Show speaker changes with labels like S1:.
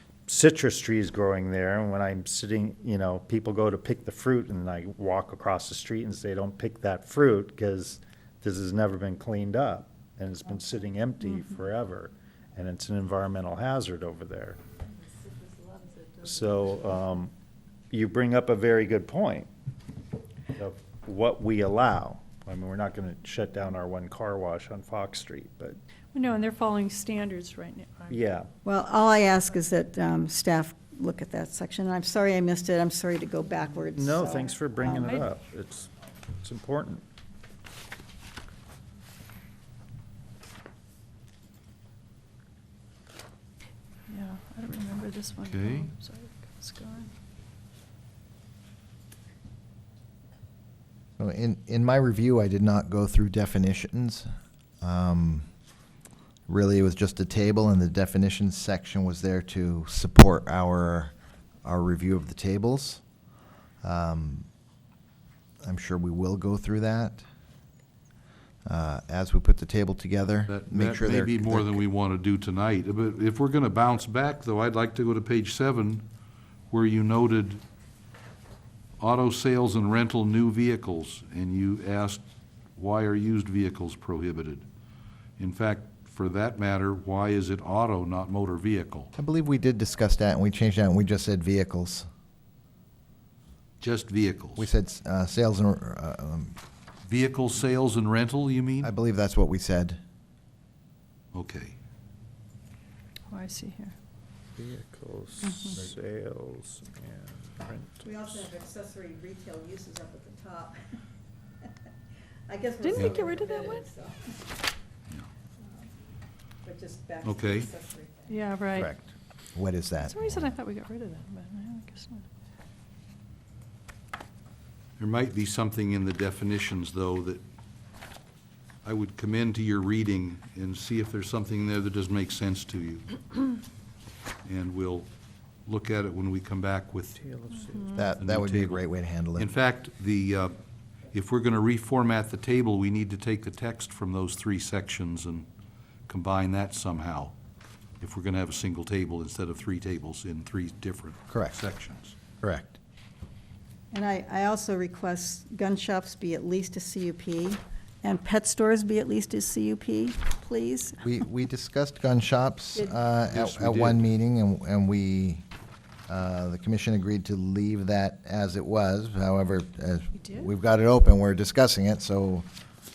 S1: citrus trees growing there, and when I'm sitting, you know, people go to pick the fruit, and I walk across the street and say, don't pick that fruit, because this has never been cleaned up, and it's been sitting empty
S2: Mm-hmm.
S1: forever, and it's an environmental hazard over there. So, um, you bring up a very good point of what we allow. I mean, we're not gonna shut down our one car wash on Fox Street, but,
S3: No, and they're following standards right now.
S1: yeah.
S2: Well, all I ask is that um, staff look at that section, and I'm sorry I missed it, I'm sorry to go backwards.
S1: No,
S2: so,
S1: thanks for bringing
S2: um,
S1: it up. It's, it's important.
S3: Yeah, I don't remember this one.
S4: Okay.
S3: Oh, sorry, it's gone.
S5: So In, in my review, I did not go through definitions. Um, Really, it was just a table, and the definitions section was there to support our, our review of the tables. Um, I'm sure we will go through that uh, as we put the table together.
S4: That,
S5: make
S4: that
S5: sure
S4: may
S5: they're-
S4: be more
S5: they're-
S4: than we want to do tonight, but if we're going to bounce back, though, I'd like to go to page seven, where you noted auto sales and rental new vehicles, and you asked, why are used vehicles prohibited? In fact, for that matter, why is it auto, not motor vehicle?
S5: I believe we did discuss that, and we changed that, and we just said vehicles.
S4: Just vehicles?
S5: We said uh, sales and, uh, um,
S4: Vehicle sales and rental, you mean?
S5: I believe that's what we said.
S4: Okay.
S3: Oh, I see here.
S1: Vehicles, sales, and
S2: Mm-hmm. We also have accessory retail uses up at the top. I guess. we're
S3: Didn't we
S2: still
S3: get rid of that
S2: permitted, so. But just back to the
S4: Okay.
S2: accessory thing.
S3: Yeah, right.
S5: Correct. What is
S3: For
S5: that?
S3: some reason, I thought we got rid of that, but I guess not.
S4: There might be something in the definitions, though, that I would commend to your reading and see if there's something there that does make sense to you. And we'll look at it when we come back with,
S2: Mm-hmm.
S5: That, that would be a great way to handle it.
S4: in fact, the, uh, if we're going to reformat the table, we need to take the text from those three sections and combine that somehow, if we're going to have a single table instead of three tables in three different
S5: Correct.
S4: sections.
S5: Correct.
S2: And I, I also request gun shops be at least a CUP, and pet stores be at least a CUP, please.
S5: We, we discussed gun shops
S2: Did-
S5: uh,
S4: Yes,
S5: at,
S4: we
S5: at one
S4: did.
S5: meeting, and, and we, uh, the commission agreed to leave that as it was. However, as
S3: We did?
S5: we've got it open, we're discussing it, so,